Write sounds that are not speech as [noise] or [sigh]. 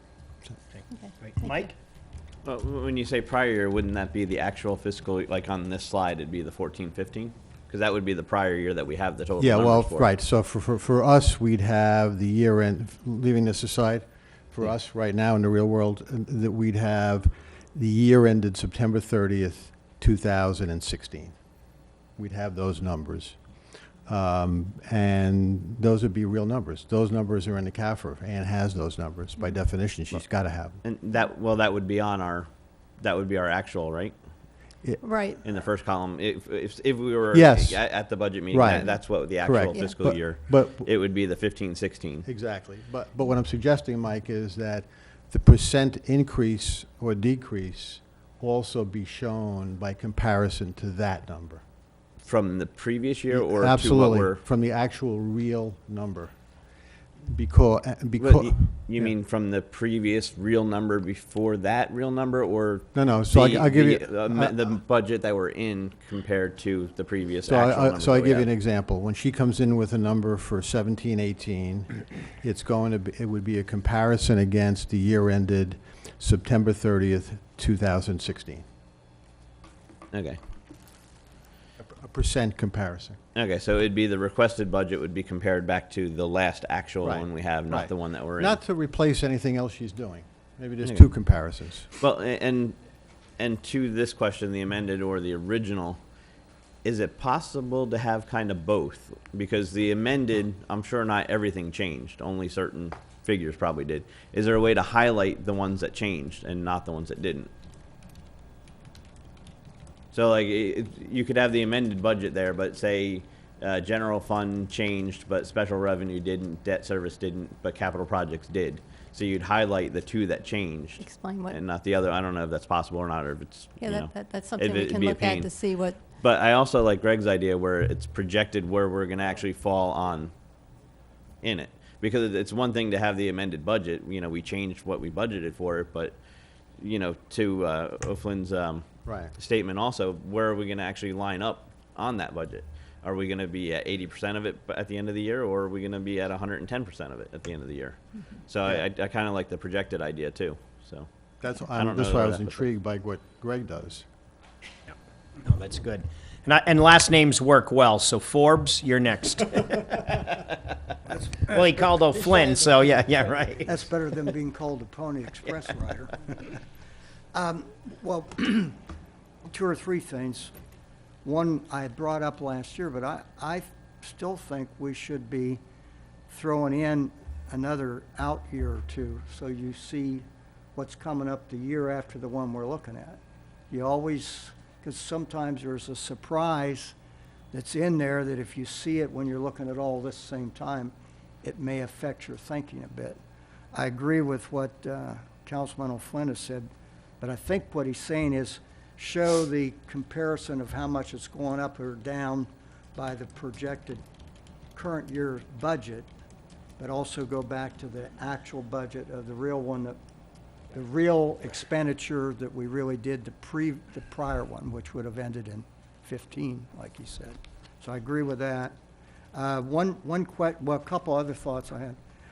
Great. Mike? But w- when you say prior year, wouldn't that be the actual fiscal, like on this slide, it'd be the fourteen, fifteen? Because that would be the prior year that we have the total Yeah, well, numbers for. right, so for, for, for us, we'd have the year end, leaving this aside, for us, right now, in the real world, uh, that we'd have the year ended September thirtieth, two thousand and sixteen. We'd have those numbers. Um, and those would be real numbers. Those numbers are in the CAFR. Ann has those numbers. Mm-hmm. By definition, she's gotta have them. And that, well, that would be on our, that would be our actual, right? Right. In the first column, if, if, if we were Yes. a- at the budget meeting, Right. that- that's what the Correct. actual Yeah. fiscal But- year, But, it would be the fifteen, sixteen. Exactly. But, but what I'm suggesting, Mike, is that the percent increase or decrease also be shown by comparison to that number. From the previous year or to what Absolutely, we're? From the actual real number. Because, uh, Well, because, y- You mean from the previous real number before that real number, or? No, no, so I- the- I'll give you- the, uh, ma- I- The budget that we're in compared to the previous so actual I, I- number. so I that we give you have. an example. When she comes in with a number for seventeen, eighteen, it's going to, be it would be a comparison against the year ended September thirtieth, two thousand sixteen. Okay, A percent comparison. okay, so it'd be the requested budget would be compared back to the last actual Right, one we have, right. not the one that we're in. Not to replace anything else she's doing. Maybe just Yeah. two comparisons. Well, a- and, and to this question, the amended or the original, is it possible to have kind of both? Because the amended, I'm sure not everything changed, only certain figures probably did. Is there a way to highlight the ones that changed and not the ones that didn't? So like, i- it, you could have the amended budget there, but say, uh, general fund changed, but special revenue didn't, debt service didn't, but capital projects did. So you'd highlight the two that changed. Explain what- And not the other, I don't know if that's possible or not, or if it's, you Yeah, know. that, that, that's if something we it'd can be a look at pain. to see what, But I also like Greg's idea where it's projected where we're gonna actually fall on in it. Because it's one thing to have the amended budget, you know, we changed what we budgeted for it, but, you know, to, uh, O'Flynn's, um, Right. statement also, where are we gonna actually line up on that budget? Are we gonna be at eighty percent of it b- at the end of the year, or are we gonna be at hundred and ten percent of it at the end of the year? Mm-hmm. So I, I I kinda like the projected idea too, so. That's, I don't that's know why I where was that- intrigued by what Greg does. No, that's good. And, I, and last names work well, so Forbes, you're [laughs] next. well, he called O'Flynn, so yeah, yeah, right. That's better than being called a Pony [laughs] Express rider. Um, Well, [clears throat] two or three things. One I had brought up last year, but I, I still think we should be throwing in another out year or two, so you see what's coming up the year after the one we're looking at. You always, because sometimes there's a surprise that's in there that if you see it when you're looking at all this same time, it may affect your thinking a bit. I agree with what uh, Councilman O'Flynn has said, but I think what he's saying is show the comparison of how much it's going up or down by the projected current year's budget, but also go back to the actual budget of the real one that, the real expenditure that we really did the pre, the prior one, which would have ended in fifteen, like he said. So I agree with that. Uh, one, one que, well, a couple other thoughts I had.